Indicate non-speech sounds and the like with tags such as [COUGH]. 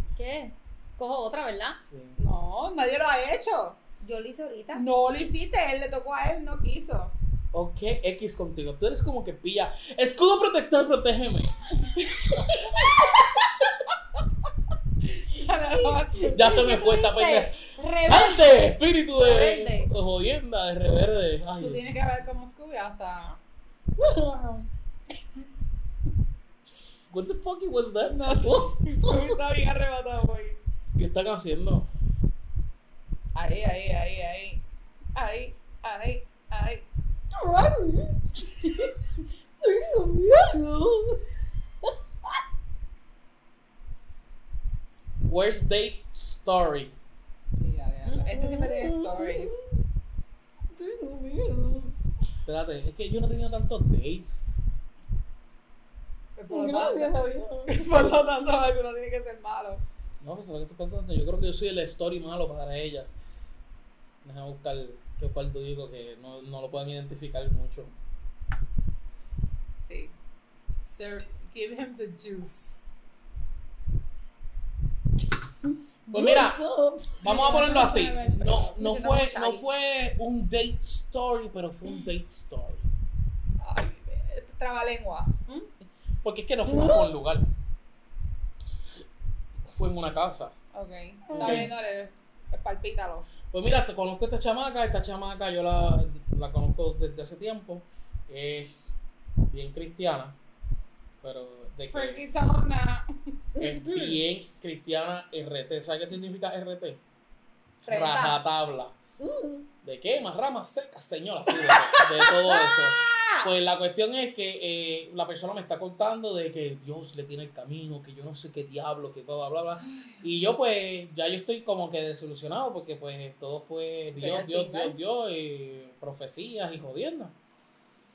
¿Qué? Cojo otra, ¿verdad? Sí. No, nadie lo ha hecho. Yo lo hice ahorita. No lo hiciste, él le tocó a él, no quiso. [LAUGHS] Ok, X contigo. Tú eres como que pilla. Escudo protector, protégeme. Ya se me fue esta Tuviste pendeja. rebelde. ¡Salte! Espíritu de Rebelde. de jodienda, de reverde. Tú Ay. tienes que hablar como Scooby hasta. What the fuck was that? No sé. Scooby está bien arrebatado hoy. ¿Qué están haciendo? Ahí, ahí, ahí, ahí. Ahí, ahí, ahí. Tengo miedo. Worst date story. Este Sí, ya, ya. Este siempre tiene stories. Tengo miedo. Espérate, es que yo no he tenido tantos dates. Por lo tanto- Gracias a Dios. por lo tanto, alguno tiene que ser malo. No, pues lo que estoy pensando, yo creo que yo soy el story malo para ellas. Déjame buscar qué cuarto digo que no, no lo pueden identificar mucho. Sí. Sir, give him the juice. Pues mira, Yo soy- Vamos a ponerlo así. No, no fue, no fue un date story, pero fue un date story. Ay, eh, trabalengua. Porque es que no fuimos a un lugar. Fue en una casa. Ok. Está bien, dale. Palpítalo. Pues mira, te conozco a esta chamaca, esta chamaca yo la, la conozco desde hace tiempo. Es bien cristiana, pero de que Freaky Tona. es bien cristiana RT. ¿Sabes qué significa RT? Reta. Rajatabla. Mm. ¿De qué? Más ramas secas, señora. Sí, de, de todo eso. Pues la cuestión es que eh, la persona me está contando de que Dios le tiene el camino, que yo no sé qué diablo, que bla, bla, bla, bla. Y yo pues ya yo estoy como que desilusionado porque pues todo fue Dios, Pero Dios, chingar. Dios, Dios, y profecías y jodiendo.